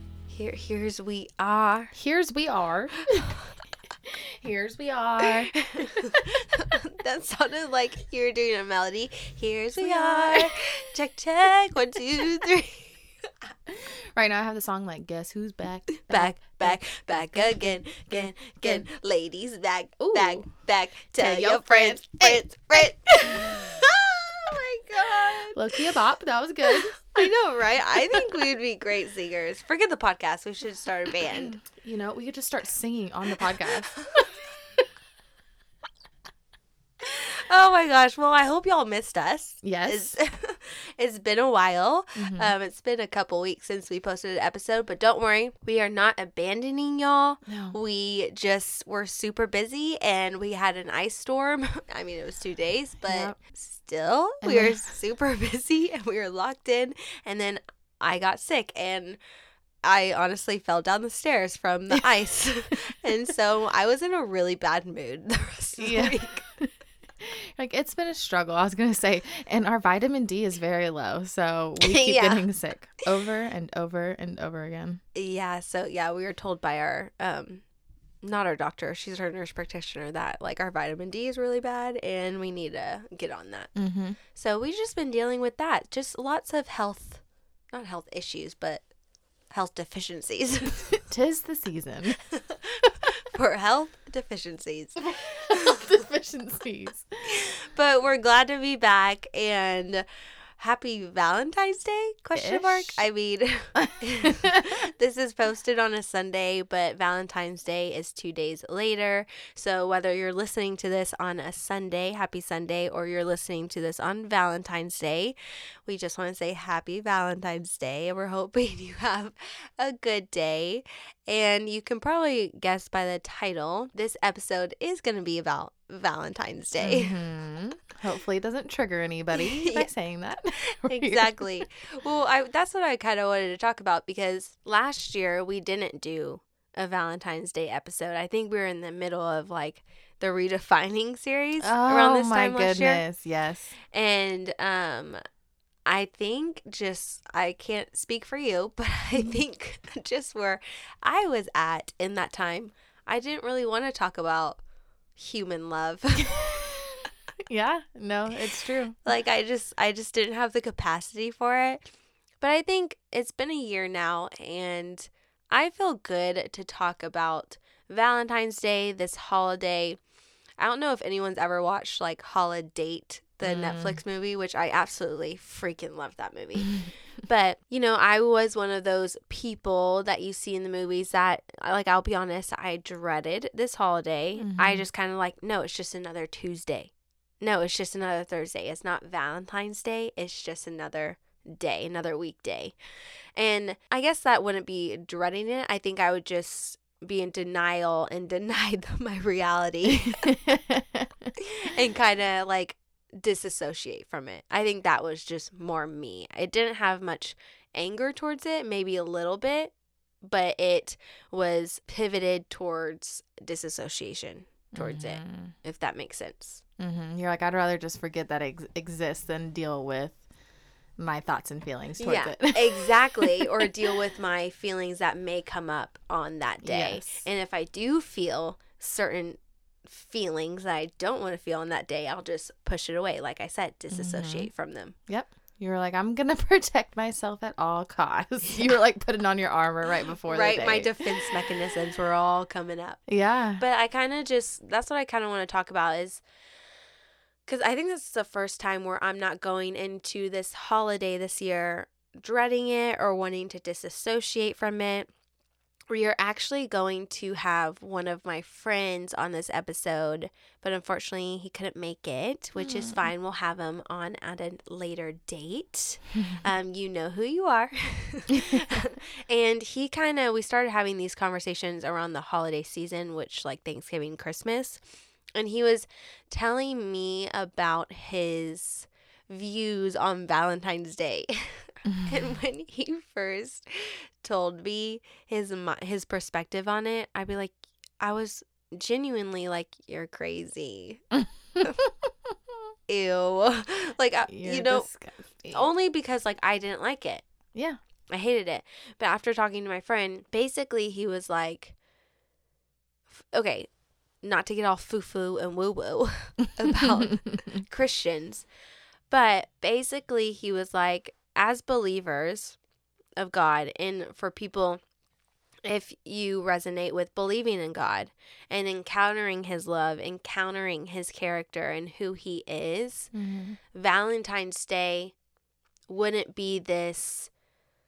Here, here's we are. Here's we are. Here's we are. that sounded like you were doing a melody. Here's we are. Check, check. One, two, three. Right now I have the song like Guess Who's Back? Back, back, back again, again, again. Ladies, back, Ooh. back, back. Tell, Tell your your friends, friends. friends, friends. god. Lowkey a bop. That was good. I know, right? I think we would be great singers. Forget the podcast. We should start a band. You know, we could just start singing on the podcast. Oh my gosh. Well, I hope y'all missed us. Yes. It's, been a while. Mhm. Um, it's been a couple weeks since we posted an episode, but don't worry, we are not abandoning y'all. no. We just were super busy and we had an ice storm. I mean, it was two days, but Yep. still, And we were then- super busy and we were locked in. And then I got sick and I honestly fell down the stairs from the ice. and so I was in a really bad mood the rest of Yeah. the week. Like it's been a struggle. I was gonna say, and our vitamin D is very low, so we keep Yeah. getting sick over and over and over again. Yeah, so yeah, we were told by our um not our doctor, she's our nurse practitioner that like our vitamin D is really bad and we need to get on that. Mm-hmm. So we've just been dealing with that. Just lots of health not health issues, but health deficiencies. Tis the season. For health deficiencies. Deficiencies. But we're glad to be back and happy Valentine's Day? Question mark. I mean this is posted on a Sunday, but Valentine's Day is two days later. So whether you're listening to this on a Sunday, happy Sunday, or you're listening to this on Valentine's Day, we just want to say happy Valentine's Day. And we're hoping you have a good day. And you can probably guess by the title, this episode is going to be about Valentine's Day. Mhm. Hopefully, it doesn't trigger anybody by Yeah. saying that. exactly. Well, I that's what I kind of wanted to talk about because last year we didn't do a Valentine's Day episode. I think we were in the middle of like the redefining series Oh around this time last year, goodness! Yes. and um. I think just I can't speak for you, but I think just where I was at in that time, I didn't really want to talk about human love. Yeah. No, it's true. like i just i just didn't have the capacity for it but i think it's been a year now and i feel good to talk about valentine's day this holiday i don't know if anyone's ever watched like holiday the Mm. netflix movie which i absolutely freaking love that movie but you know i was one of those people that you see in the movies that like i'll be honest i dreaded this holiday. I Mhm. just kind of like no it's just another tuesday. No it's just another thursday. It's not valentine's day. It's just another day another weekday. And i guess that wouldn't be dreading it. I think i would just be in denial and deny my reality. And kind of like disassociate from it. I think that was just more me. It didn't have much anger towards it, maybe a little bit, but it was pivoted towards disassociation towards it, Mhm. if that makes sense. Mhm. You're like, I'd rather just forget that it ex- exists than deal with my thoughts and feelings towards yeah, it. exactly. Or deal with my feelings that may come up on that day. Yes. And if I do feel certain feelings that I don't want to feel on that day, I'll just push it away. Like I said, disassociate mm-hmm. from them. Yep. You were like, I'm gonna protect myself at all costs. You were like putting on your armor right before right? My defense mechanisms were all coming up. yeah. But I kind of just, that's what I kind of want to talk about is because I think this is the first time where I'm not going into this holiday this year dreading it or wanting to disassociate from it. We are actually going to have one of my friends on this episode, but unfortunately he couldn't make it, which is Mm. fine. We'll have him on at a later date. um, you know who you are. and he kind of, we started having these conversations around the holiday season, which like Thanksgiving, Christmas. And he was telling me about his views on Valentine's Day. and mm-hmm. when he first told me his his perspective on it, I'd be like, I was genuinely like, "You're crazy." Ew. like I, you know, disgusting. only because like I didn't like it. yeah. I hated it. But after talking to my friend, basically he was like, okay, not to get all foo foo and woo woo about Christians, but basically he was like, as believers of God, and for people, if you resonate with believing in God and encountering His love, encountering His character and who He is, Mhm. Valentine's Day wouldn't be this